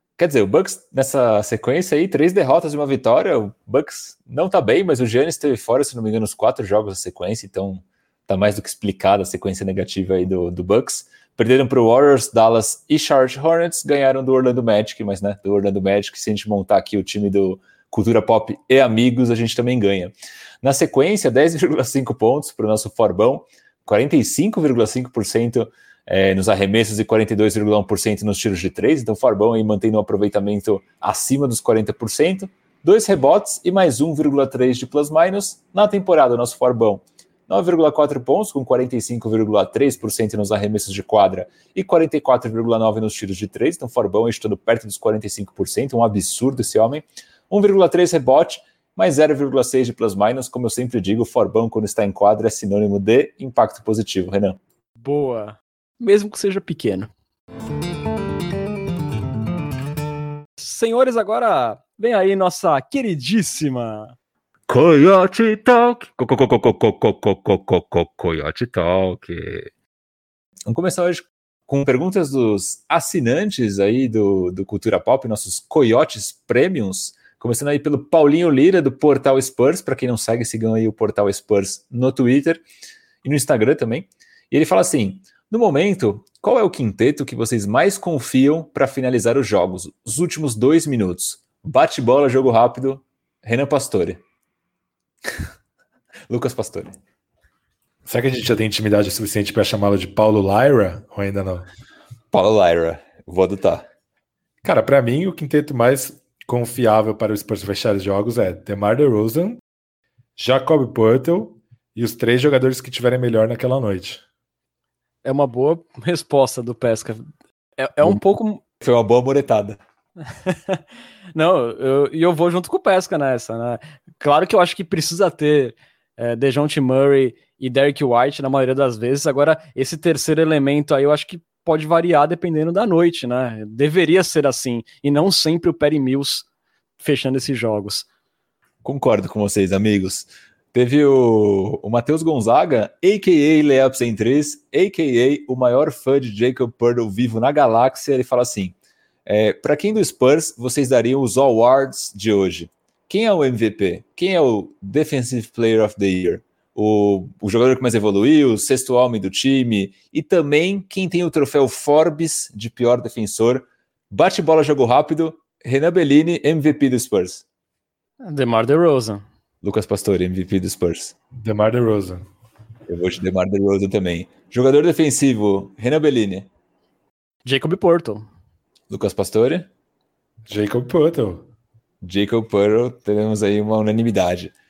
quer dizer, o Bucks nessa sequência aí, três derrotas e uma vitória. O Bucks não tá bem, mas o Giannis esteve fora, se não me engano, os quatro jogos da sequência, então tá mais do que explicada a sequência negativa aí do, do Bucks. Perderam para o Warriors, Dallas e Charlotte Hornets, ganharam do Orlando Magic, mas né, do Orlando Magic, se a gente montar aqui o time do Cultura Pop e Amigos, a gente também ganha. Na sequência, 10,5 pontos para o nosso Forbão, 45,5% é, nos arremessos e 42,1% nos tiros de três. Então, Forbão aí mantendo um aproveitamento acima dos 40%. Dois rebotes e mais 1,3 de plus-minus na temporada, nosso Forbão. 9,4 pontos, com 45,3% nos arremessos de quadra e 44,9% nos tiros de três. Então, Forbão estando perto dos 45%, um absurdo esse homem. 1,3 rebote mais 0,6 de plus-minus. Como eu sempre digo, Forbão, quando está em quadra, é sinônimo de impacto positivo. Renan. Boa. Mesmo que seja pequeno. Senhores, agora vem aí nossa queridíssima Coyote Talk. Coyote Talk. Vamos começar hoje com perguntas dos assinantes aí do, do Cultura Pop, nossos Coyotes Premiums. Começando aí pelo Paulinho Lira, do Portal Spurs. Para quem não segue, sigam aí o Portal Spurs no Twitter e no Instagram também. E ele fala assim: no momento, qual é o quinteto que vocês mais confiam para finalizar os jogos? Os últimos dois minutos. Bate bola, jogo rápido. Renan Pastore. Lucas Pastore. Será que a gente já tem intimidade suficiente para chamá-lo de Paulo Lyra ou ainda não? Paulo Lyra, vou adotar. Cara, para mim, o quinteto mais confiável para o Spurs fechar os jogos é DeMar DeRozan, Jacob Poeltl e os três jogadores que tiverem melhor naquela noite. É uma boa resposta do Pesca. É, é um pouco. Foi uma boa moretada. Não, eu, e eu vou junto com o Pesca nessa, né? Claro que eu acho que precisa ter é, DeJounte Murray e Derek White na maioria das vezes. Agora, esse terceiro elemento aí eu acho que pode variar dependendo da noite, né? Deveria ser assim, e não sempre o Perry Mills fechando esses jogos. Concordo com vocês, amigos. Teve o, o Matheus Gonzaga, a.k.a. Layups em 3, a.k.a. o maior fã de Jacob Purtle vivo na galáxia. Ele fala assim, é, para quem do Spurs vocês dariam os awards de hoje? Quem é o MVP? Quem é o Defensive Player of the Year? o, o jogador que mais evoluiu, o sexto homem do time, e também quem tem o troféu Forbes de pior defensor. Bate bola, jogo rápido. Renan Bellini, MVP do Spurs. DeMar DeRozan. Lucas Pastore, MVP do Spurs. DeMar DeRozan. Eu vou de DeMar DeRozan também. Jogador defensivo, Renan Bellini. Jacob Porto. Lucas Pastore. Jacob Porto. Jacob Porto, temos aí uma unanimidade.